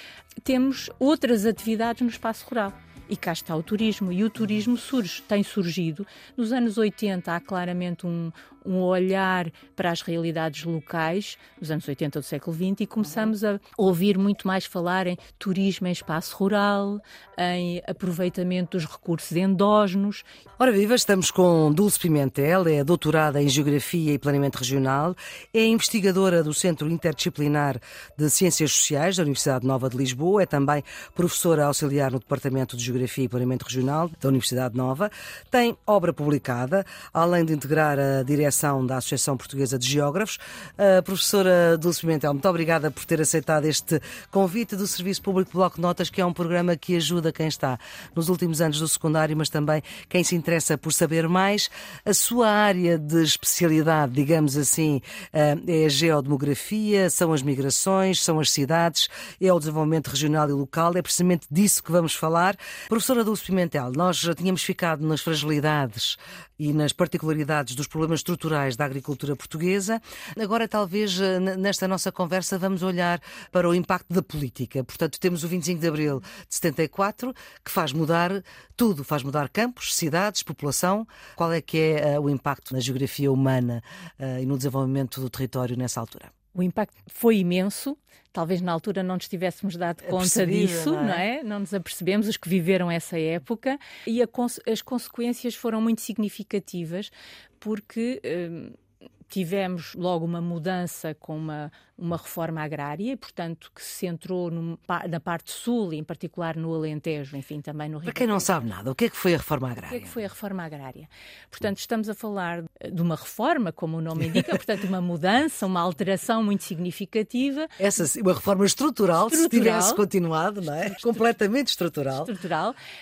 temos outras atividades no espaço rural. E cá está o turismo. E o turismo surge, tem surgido. Nos anos 80 há claramente um, um olhar para as realidades locais, nos anos 80 do século XX, e começamos a ouvir muito mais falar em turismo em espaço rural, em aproveitamento dos recursos endógenos. Ora viva, estamos com Dulce Pimentel, é doutorada em Geografia e Planeamento Regional, é investigadora do Centro Interdisciplinar de Ciências Sociais da Universidade Nova de Lisboa, é também professora auxiliar no Departamento de Geografia e Planeamento Regional da Universidade Nova, tem obra publicada, além de integrar a direção direção da Associação Portuguesa de Geógrafos. A professora Dulce Pimentel, muito obrigada por ter aceitado este convite do Serviço Público Bloco de Notas, que é um programa que ajuda quem está nos últimos anos do secundário, mas também quem se interessa por saber mais. A sua área de especialidade, digamos assim, eh, é a geodemografia, são as migrações, são as cidades, é o desenvolvimento regional e local. É precisamente disso que vamos falar. Professora Dulce Pimentel, nós já tínhamos ficado nas fragilidades e nas particularidades dos problemas estruturais da agricultura portuguesa. Agora, talvez, eh, nesta nossa conversa, vamos olhar para o impacto da política. Portanto, temos o 25 de abril de 74, que faz mudar tudo, faz mudar campos, cidades, população. Qual é que é uh, o impacto na geografia humana uh, e no desenvolvimento do território nessa altura? O impacto foi imenso. Talvez na altura não nos tivéssemos dado é conta disso, não é? não é? Não nos apercebemos, os que viveram essa época, e as consequências foram muito significativas, porque. Hum, tivemos logo uma mudança com uma, uma reforma agrária, portanto, que se centrou no, na parte sul, em particular no Alentejo, enfim, também no Rio. Para quem não sabe nada, o que é que foi a reforma agrária? O que é que foi a reforma agrária? Portanto, estamos a falar de uma reforma, como o nome indica, portanto, uma mudança, uma alteração muito significativa. Essa, uma reforma estrutural, estrutural se tivesse continuado, não é? Completamente estrutural. Estrutural,